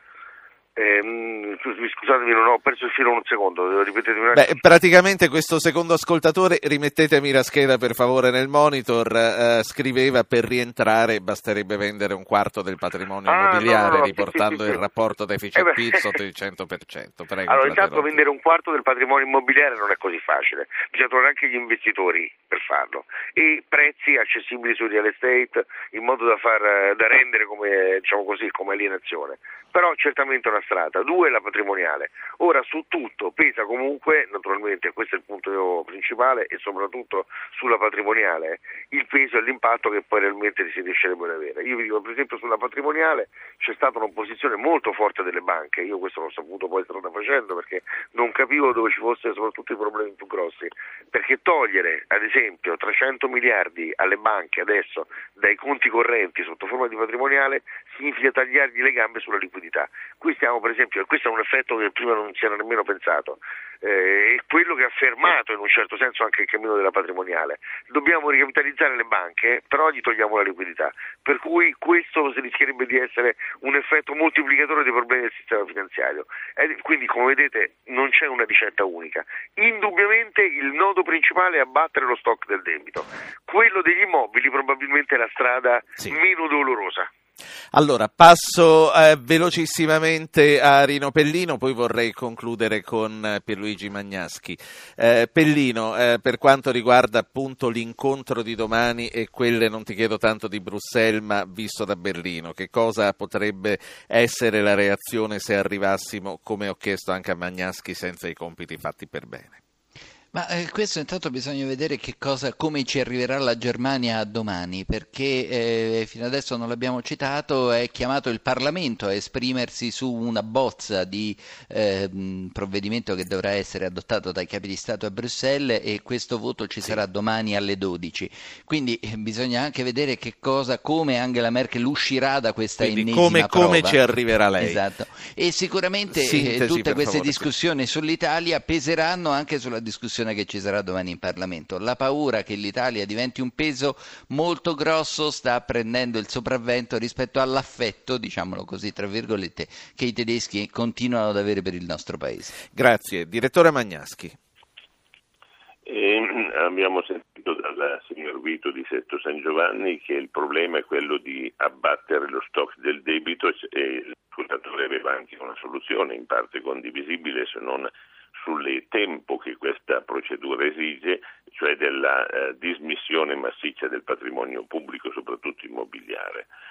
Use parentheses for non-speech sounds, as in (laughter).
Eh, scusatemi, non ho perso il filo un secondo, ripetetemi un Beh, praticamente questo secondo ascoltatore, rimettetemi la scheda per favore nel monitor, eh, scriveva per rientrare basterebbe vendere un quarto del patrimonio ah, immobiliare no, no, no, riportando sì, sì, il sì. rapporto deficit-PIL eh (laughs) sotto il 100%. Prego, allora, intanto vendere un quarto del patrimonio immobiliare non è così facile, bisogna trovare anche gli investitori per farlo e prezzi accessibili sul real estate in modo da, far, da rendere come, diciamo così, come alienazione però certamente una strada. Due, la patrimoniale. Ora su tutto pesa comunque, naturalmente questo è il punto principale e soprattutto sulla patrimoniale, il peso e l'impatto che poi realmente si riuscirebbe ad avere. Io vi dico per esempio sulla patrimoniale c'è stata un'opposizione molto forte delle banche, io questo l'ho saputo poi strada facendo perché non capivo dove ci fossero soprattutto i problemi più grossi, perché togliere ad esempio 300 miliardi alle banche adesso dai conti correnti sotto forma di patrimoniale significa tagliargli le gambe sulla liquidità. Qui stiamo per esempio, questo è un effetto che prima non si era nemmeno pensato, eh, è quello che ha fermato in un certo senso anche il cammino della patrimoniale. Dobbiamo ricapitalizzare le banche, però gli togliamo la liquidità, per cui questo rischierebbe di essere un effetto moltiplicatore dei problemi del sistema finanziario. Eh, quindi come vedete non c'è una ricetta unica. Indubbiamente il nodo principale è abbattere lo stock del debito. Quello degli immobili probabilmente è la strada sì. meno dolorosa. Allora, passo eh, velocissimamente a Rino Pellino, poi vorrei concludere con eh, Pierluigi Magnaschi. Eh, Pellino, eh, per quanto riguarda appunto l'incontro di domani e quelle, non ti chiedo tanto di Bruxelles, ma visto da Berlino, che cosa potrebbe essere la reazione se arrivassimo, come ho chiesto anche a Magnaschi, senza i compiti fatti per bene? Ma eh, questo intanto bisogna vedere che cosa, come ci arriverà la Germania domani, perché eh, fino adesso non l'abbiamo citato, è chiamato il Parlamento a esprimersi su una bozza di eh, provvedimento che dovrà essere adottato dai capi di Stato a Bruxelles e questo voto ci sarà domani alle 12. Quindi eh, bisogna anche vedere che cosa, come Angela Merkel uscirà da questa Quindi ennesima come, prova. come ci arriverà lei? Esatto. E sicuramente eh, Sintesi, tutte queste favore, discussioni sull'Italia peseranno anche sulla discussione che ci sarà domani in Parlamento. La paura che l'Italia diventi un peso molto grosso sta prendendo il sopravvento rispetto all'affetto, diciamolo così, tra virgolette, che i tedeschi continuano ad avere per il nostro paese. Grazie. Direttore Magnaschi. E abbiamo sentito dal signor Vito di Setto San Giovanni che il problema è quello di abbattere lo stock del debito e l'ascoltatore aveva anche una soluzione in parte condivisibile se non sul tempo che questa procedura esige, cioè della eh, dismissione massiccia del patrimonio pubblico, soprattutto immobiliare.